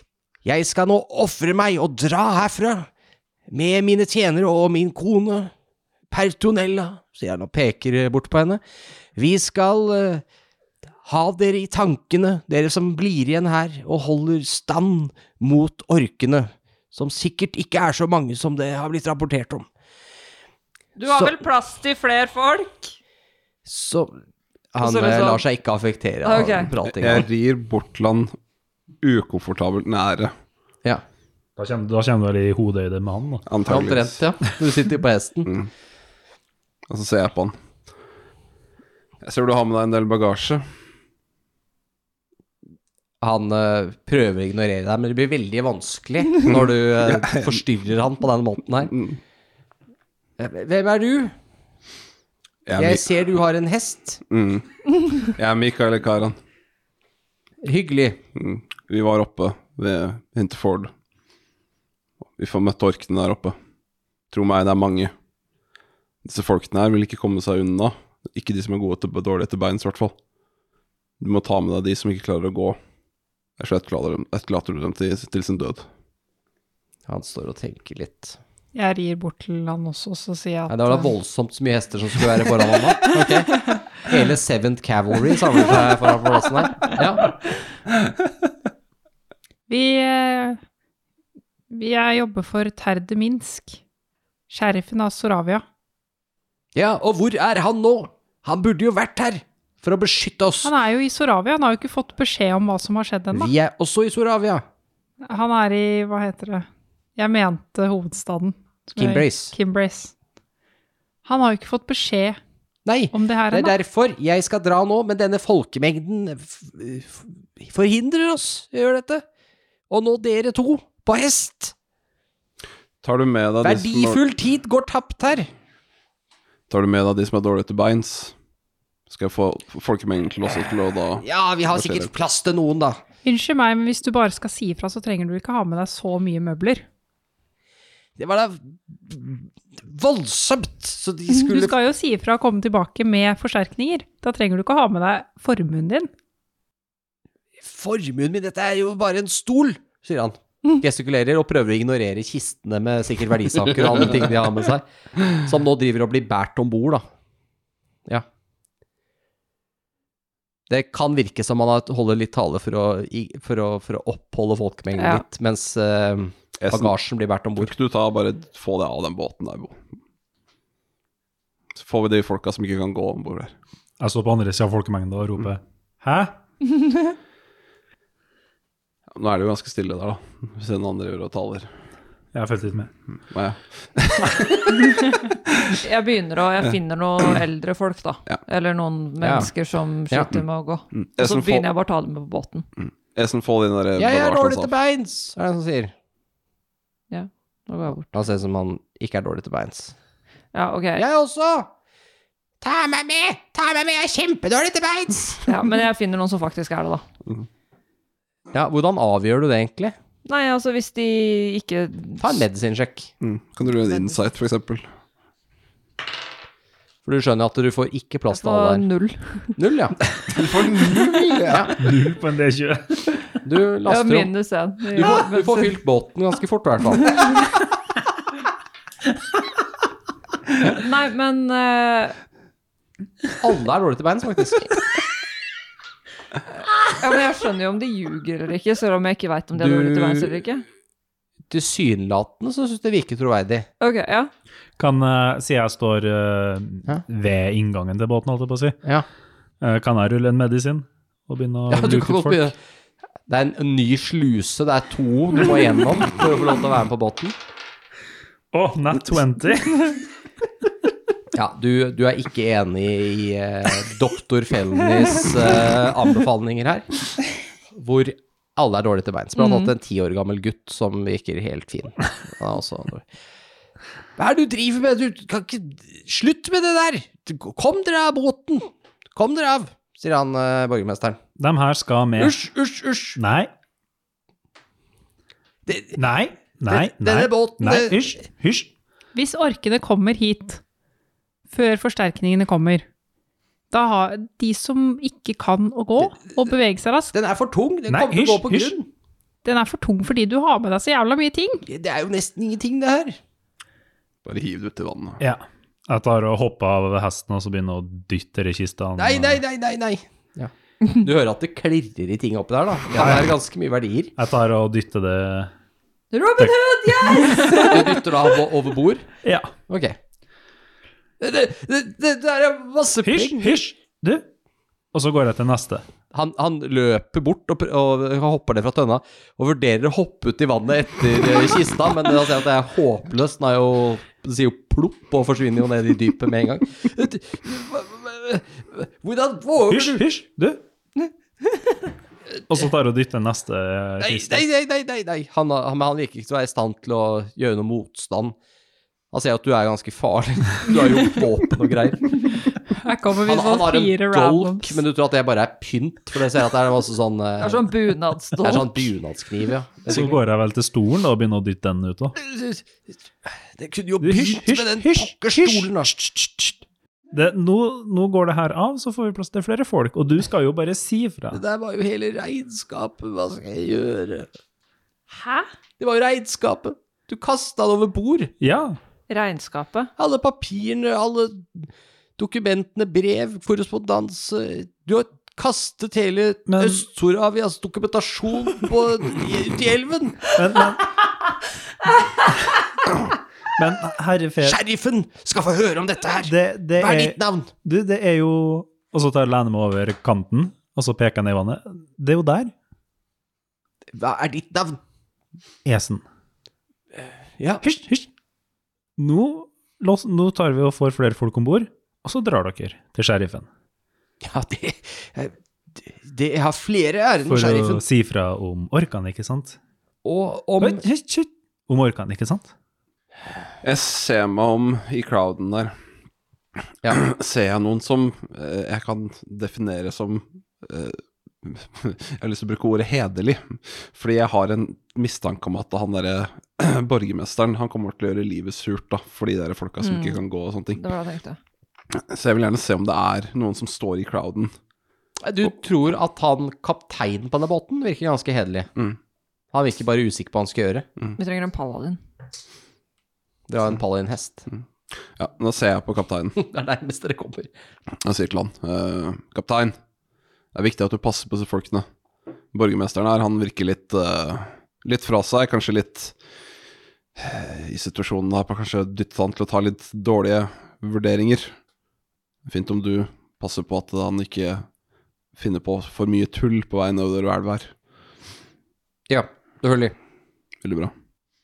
Jeg skal nå ofre meg og dra herfra, med mine tjenere og min kone, Pertonella, sier han og peker bort på henne. Vi skal eh, ha dere i tankene, dere som blir igjen her og holder stand mot orkene, som sikkert ikke er så mange som det har blitt rapportert om. Du har Så- vel plass til flere folk? Så han så er det eh, sånn- lar seg ikke affektere av Ok. pratinga. Jeg rir Bortland ukomfortabelt nære, Ja, Da kommer, da kommer du vel i hodehøyde med han, da. antageligvis. omtrent, ja. Du sitter på hesten. Mm. Og så ser jeg på han. Jeg ser du har med deg en del bagasje. Han eh, prøver å ignorere deg, men det blir veldig vanskelig når du eh, forstyrrer han på den måten her. Mm. Eh, Hvem er du? Jeg er, Jeg Mi- ser du har en hest. mm. jeg er Mikael Karan. Hyggelig. Mm. Vi var oppe ved Hinterford. Vi får møtt orkene der oppe. Tro meg, det er mange. Disse folkene her vil ikke komme seg unna. Ikke de som er gode til, dårlige til beins, i hvert fall. Du må ta med deg de som ikke klarer å gå. Ellers så etterlater dem- etterlater du dem til, til sin død. Han står og tenker litt. Jeg rir bort til han også, så sier jeg at Nei, det var da eh, voldsomt så mye hester som skulle være foran han da. Ok. Hele Seventh Cavalry samlet seg foran plassen her. Ja. Vi, eh, vi jeg jobber for Terde Minsk, sheriffen av Soravia. Ja, og hvor er han nå? Han burde jo vært her for å beskytte oss. Han er jo i Soravia, han har jo ikke fått beskjed om hva som har skjedd ennå. Vi er også i Soravia. Han er i, hva heter det, jeg mente hovedstaden. som jeg- Kimbrace. Kimbrace. Han har jo ikke fått beskjed Nei, om det her det er ennå. derfor jeg skal dra nå, men denne folkemengden f- f- forhindrer oss i å gjøre dette. Og nå dere to, på hest. Tar du med deg de som har- Verdifull tid går tapt her. Tar du med deg de som er dårlige til beins? Skal jeg få folkemengden til også til å da Ja, vi har Hva skjer sikkert da? plass til noen, da. Unnskyld meg, men hvis du bare skal si ifra, så trenger du ikke ha med deg så mye møbler. Det var da voldsomt, så de Du skulle skal jo si ifra og komme tilbake med forsterkninger. Da trenger du ikke ha med deg formuen din. Formuen min, dette er jo bare en stol, sier han. Gestikulerer og prøver å ignorere kistene med sikkert verdisaker og andre ting de har med seg. Som nå driver og blir båret om bord, da. Ja. Det kan virke som han har- holder litt tale for å, i- for å, for å oppholde folkemengden Ja. litt, mens eh, Essen, bagasjen blir båret om Hvor bord. skal du ta bare få det av den båten der, Bo? Så får vi de folka som ikke kan gå om bord der. Jeg står på andre sida av folkemengda og roper Hæ? Nå er det jo ganske stille der, da. Hvis den andre gjør og taler. Jeg har fulgt litt med. Nei, Jeg begynner og jeg finner noen eldre folk, da. Ja. Mm. Eller noen mennesker som Ja. sliter med å gå. Og så Esen, få, begynner jeg bare å ta dem med på båten. Esen, få den der Jeg er dårlig bagasjen til av. beins, er det han som sier. Nå går jeg bort. Han ser ut som han ikke er dårlig til beins. Ja, ok. Jeg også! Ta meg med! Ta meg med! Jeg er kjempedårlig til beins! Ja, men jeg finner noen som faktisk er det, da. Ja, hvordan avgjør du det egentlig? Nei, altså hvis de ikke Ta en medisinsjekk. Mm. Kan du gjøre en insight, for eksempel? For du skjønner at du får ikke plass til var alle Altså, null. der. Null, ja. Null på en D20. Du Ja, laster om. minus én. Du får, du får fylt båten ganske fort, i hvert fall. Nei, men eh, Alle er dårlige til beins, faktisk. ja, men Jeg skjønner jo om de ljuger eller ikke, selv om jeg ikke veit om de er Du- dårlige til verden eller ikke. Tilsynelatende så syns det virker troverdig. Ok, ja. Kan eh, Si jeg står eh, Hæ? ved inngangen til båten, holdt jeg på å si. Ja, Eh, kan jeg rulle en medisin? Og begynne å ja du luke kan ut godt folk? begynne. Det er en ny sluse, det er to du må gjennom for å få lov til å være med på båten. Å, nat Ja, 20! du, du er ikke enig i eh, doktor Felnys eh, anbefalinger her, hvor alle er dårlige til beins. Blant Mm. annet en ti år gammel gutt som virker helt fin. Han er også dårlig. Hva er det du driver med? Du kan ikke Slutt med det der! Kom dere av båten! Kom dere av! Sier han eh, borgermesteren. De her skal med. Usj, usj, usj! Nei. Det- Nei. Nei. Den- denne nei. båten, Nei. det- Hysj. Hysj. Hvis orkene kommer hit før forsterkningene kommer, da har de som ikke kan å gå og bevege seg raskt, Den er for tung! Den Nei, kommer til å hysj, gå på hysj. grunn! den er for tung fordi du har med deg så jævla mye ting. Det er jo nesten ingenting, det her. Bare hiv det ut i vannet. Ja. Jeg tar og hopper av hesten og så begynner å dytte i kista. Nei, nei, nei, nei, nei! Ja. Du hører at det klirrer i ting oppi der, da. Ja, det er ganske mye verdier. Jeg tar og dytter det Robin Hood! Du dytter da bo- over bord? Ja. Ok. Det, det, det, det er masse Hysj, penger. hysj, du. Og så går jeg til neste. Han, han løper bort og, pr- og hopper ned fra tønna og vurderer å hoppe ut i vannet etter eh, kista, men han ser at det er håpløst. Den er jo, den sier jo plopp og forsvinner jo ned i dypet med en gang. Det- hva- hva- hva- Hvordan våger Hysj, du hysj, du. Og så tar jeg og dytter neste eh, Nei, kiste. nei, nei, nei, nei, nei. Han, har- han, men han virker ikke til å være i stand til å gjøre noe motstand. Han ser at du er ganske farlig. Du har jo våpen og greier. Her kommer vi Han, sånn han har en fire dolk, randoms. men du tror at det bare er pynt, for det ser jeg at det er masse sånn eh, Det er sånn Det er bunadstål. sånn bunadskniv, ja. Det, Så går jeg vel til stolen da, og begynner å dytte den ut òg. det kunne jo Du, hysj, pynt med den hysj, hysj, pokker stolen, da. Nå, nå går det her av, så får vi plass til flere folk. Og du skal jo bare si fra. Det der var jo hele regnskapet, hva skal jeg gjøre? Hæ? Det var jo regnskapet. Du kasta det over bord. Ja. Regnskapet? Alle papirene, alle dokumentene, brev, korrespondanse. Du har kastet hele Men- Øst-Soravias dokumentasjon på, ut i elven! Men, men, men herre fe... Sheriffen skal få høre om dette her! Det, det, Hva er er, ditt navn? du, det er jo Og så tar jeg lener meg over kanten, og så peker jeg ned i vannet. Det er jo der. Hva er ditt navn? Esen. Ja. Hysj, hysj. Nå, lås- nå tar vi og får flere folk om bord, og så drar dere til sheriffen. Ja, det, eh, det, det Jeg har flere ærend, For å sheriffen. si fra om orkene, ikke sant? Og om Oi, hysj, hysj. Om orkene, ikke sant? Jeg ser meg om i crowden der. Ja. Ser jeg noen som eh, jeg kan definere som eh, Jeg har lyst til å bruke ordet hederlig, fordi jeg har en mistanke om at han derre borgermesteren Han kommer til å gjøre livet surt da, for de der folka som ikke kan gå og sånne ting. Det var det jeg tenkte. Så jeg vil gjerne se om det er noen som står i crowden. Du tror at han kapteinen på denne båten virker ganske hederlig. Mm. Han virker bare usikker på hva han skal gjøre. Vi trenger en paladin. Dere har en paladin-hest. Ja, Nå ser jeg på kapteinen. Det er nærmest dere kommer. Jeg sier til han eh, Kaptein, det er viktig at du passer på disse folkene. Borgermesteren her, han virker litt eh, Litt fra seg, kanskje litt eh, I situasjonen her, på kanskje dyttet han til å ta litt dårlige vurderinger. Fint om du passer på at han ikke finner på for mye tull på vei nedover elva her. Ja, selvfølgelig. Veldig bra.